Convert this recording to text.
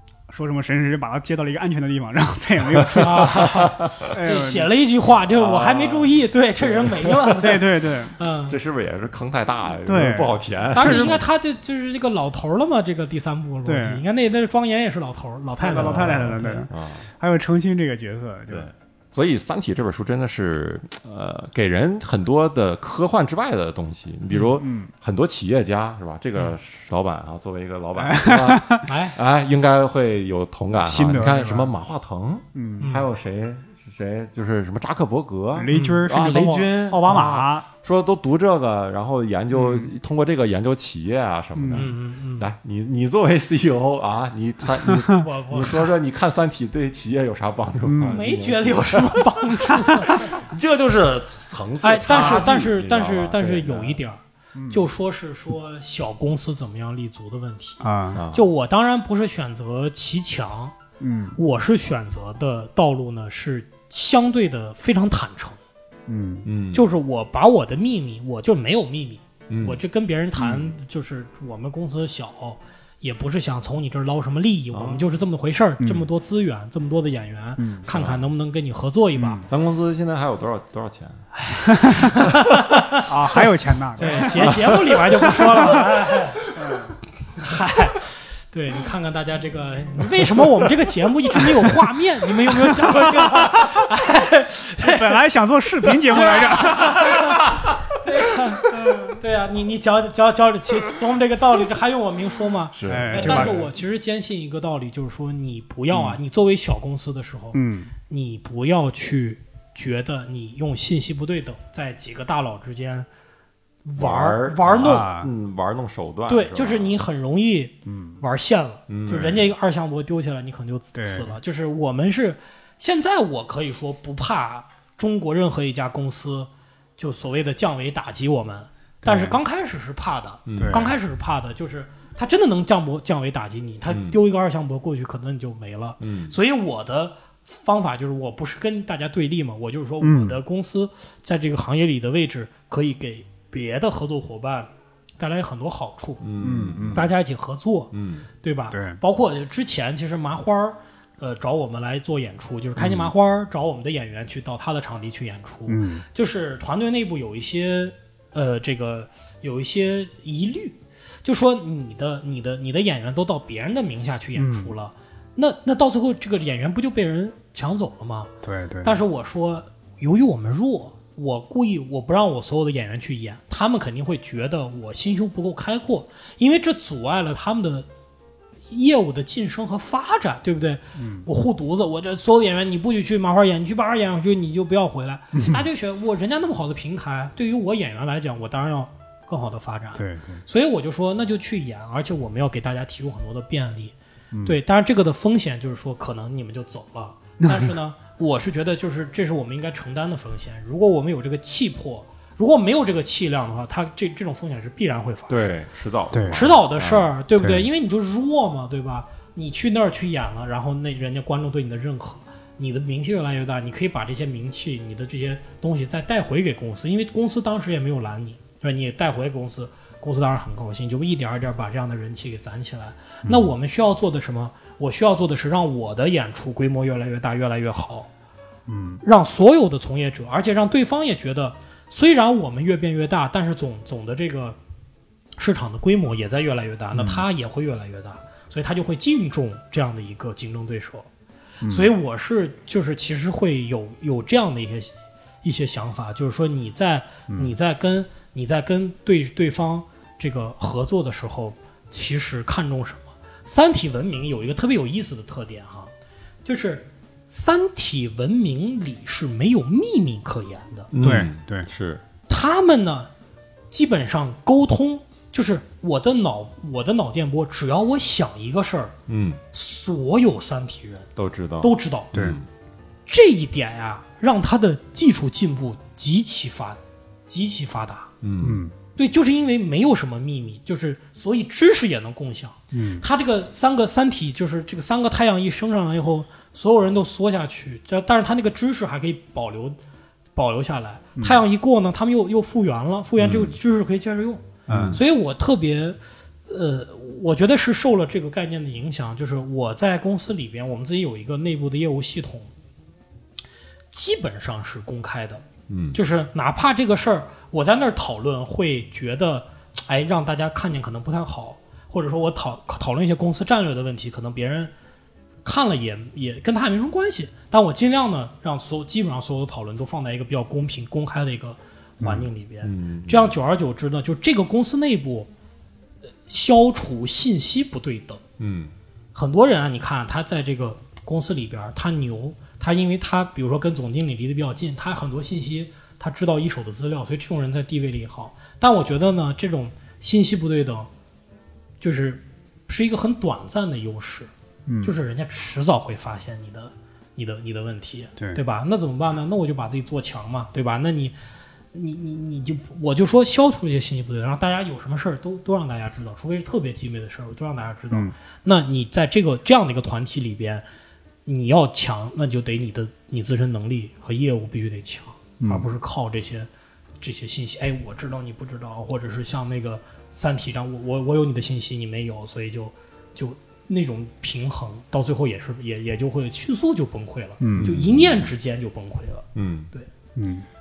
说什么神神把他接到了一个安全的地方，然后他也 没有出。啊，哎呦写了一句话，这我还没注意，对，这人没 了，对对对，嗯，这是不是也是坑太大，对有点不好填？当时应该他这就是这个老头了嘛，这个第三部逻对辑，应该那那庄严也是老头儿老太太，老太太了对啊，还有程心这个角 色，就对。所以《三体》这本书真的是，呃，给人很多的科幻之外的东西。你比如嗯，很多企业家是吧？这个老板啊，作为一个老 板，是吧哎，哎，应该会有同感哈。心得你看是吧什么马化腾，嗯，嗯还有谁谁就是什么扎克伯格，雷军儿是啊，个雷包括军、奥巴啊马，说都读这个，然后研究哦嗯通过这个研究企业啊什么的。嗯嗯嗯，来，你你作为 CEO 啊，你参你 我你我说说，你看《三体》对企业有啥帮助啊吗？嗯没觉得有什么帮 助，这就是层次哎，但差是距但你是知道但吧是但是对有一点儿，嗯就说是说小公司怎么样立足的问题。啊，啊，就我当然不是选择骑墙，嗯我是选择的道路呢是相对的非常坦诚，嗯嗯，就是我把我的秘密，我就没有秘密，嗯我就跟别人谈，就是我们公司小，也不是想从你这儿捞什么利益，啊我们就是这么回事儿，嗯这么多资源，这么多的演员，嗯，看看能不能跟你合作一把。咱公司现在还有多少多少钱？啊，还有钱 呐，对节节目里边就不说了。 哎嗨，对你看看大家这个，为什么我们这个节目一直没有画面？你们有没有想过这个？ 本来想做视频节目来着，对啊，你你讲讲讲，其实从这个道理，这还用我明说吗？是哎哎这但是玩意儿我其实坚信一个道理，就是说你不要啊，你作为小公司的时候， 嗯你不要去觉得你用信息不对等，在几个大佬之间玩儿玩儿玩弄，啊嗯，玩弄手段，对，吧就是，你很容易嗯玩线了。嗯就人家一个二向箔丢下来，你可能就对死了。就是我们是现在，我可以说不怕中国任何一家公司就所谓的降维打击我们，但是刚开始是怕的，嗯对刚开始是怕的，就是他真的能降波降维打击你，他嗯丢一个二向箔过去，可能你就没了。嗯所以我的方法就是，我不是跟大家对立嘛，我就是说嗯我的公司在这个行业里的位置可以给别的合作伙伴带来很多好处，嗯嗯嗯，大家一起合作，嗯对吧？对包括之前其实麻花儿，呃，找我们来做演出，就是开心麻花儿找我们的演员去到他的场地去演出，嗯就是团队内部有一些呃这个有一些疑虑，就说你的你的你的演员都到别人的名下去演出了，那那到最后这个演员不就被人抢走了吗？对对，但是我说，由于我们弱。我故意我不让我所有的演员去演，他们肯定会觉得我心胸不够开阔，因为这阻碍了他们的业务的晋升和发展，对不对？嗯我护犊子，我这所有的演员你不许去麻花演，你去麻花演，我就你就不要 回来。大家就觉得我人家那么好的平台，对于我演员来讲，我当然要更好的发展。对对，所以我就说，那就去演，而且我们要给大家提供很多的便利。嗯对，当然这个的风险就是说，可能你们就走了。但是呢，我是觉得就是这是我们应该承担的风险。如果我们有这个气魄，如果没有这个气量的话，它这这种风险是必然会发生，对，迟早对啊迟早的事儿，儿，对不对？对因为你就弱嘛，对吧？你去那儿去演了，然后那人家观众对你的认可。你的名气越来越大，你可以把这些名气、你的这些东西再带回给公司，因为公司当时也没有拦你，对吧？你也带回公司，公司当然很高兴，就一点儿一点儿把这样的人气给攒起来。嗯那我们需要做的什么？我需要做的是让我的演出规模越来越大，越来越好，嗯让所有的从业者，而且让对方也觉得，虽然我们越变越大，但是总总的这个市场的规模也在越来越大，嗯那它也会越来越大，所以它就会敬重这样的一个竞争对手。嗯所以我是就是其实会有有这样的一些一些想法，就是说你在嗯你在跟你在跟对对方这个合作的时候，其实看重什么？三体文明有一个特别有意思的特点哈，就是三体文明里是没有秘密可言的，嗯对对是，他们呢基本上沟通就是我的脑我的脑电波，只要我想一个事儿，嗯，所有三体人都知道，都知道。对嗯这一点呀、让它的技术进步极其发极其发达。嗯嗯对，就是因为没有什么秘密，就是所以知识也能共享。嗯，他这个三个三体，就是这个三个太阳一升上来以后，所有人都缩下去，这但是他那个知识还可以保留保留下来。太阳一过呢，他们又又复原了，复原这个嗯知识可以接着用。嗯所以我特别，呃，我觉得是受了这个概念的影响，就是我在公司里边，我们自己有一个内部的业务系统，基本上是公开的，嗯就是哪怕这个事儿我在那儿讨论，会觉得，哎，让大家看见可能不太好，或者说我讨讨论一些公司战略的问题，可能别人看了也也跟他也没什么关系，但我尽量呢让所有基本上所有的讨论都放在一个比较公平公开的一个环境里边，嗯这样久而久之呢，就这个公司内部呃消除信息不对等。嗯很多人啊，你看他在这个公司里边儿，他牛，他因为他比如说跟总经理离得比较近，他很多信息他知道一手的资料，所以这种人在地位里好。但我觉得呢，这种信息不对等，就是是一个很短暂的优势，嗯就是人家迟早会发现你的、你的、你的问题，对对吧？那怎么办呢？那我就把自己做强嘛，对吧？那你。你你你就我就说消除这些信息不对等，让大家有什么事儿都都让大家知道，除非是特别机密的事儿，我都让大家知道。嗯那你在这个这样的一个团体里边，你要强，那就得你的你自身能力和业务必须得强，嗯而不是靠这些这些信息。哎，我知道你不知道，或者是像那个《三体》这样，我我我有你的信息，你没有，所以就就那种平衡到最后也是也也就会迅速就崩溃了，嗯就一念之间就崩溃了。嗯，嗯，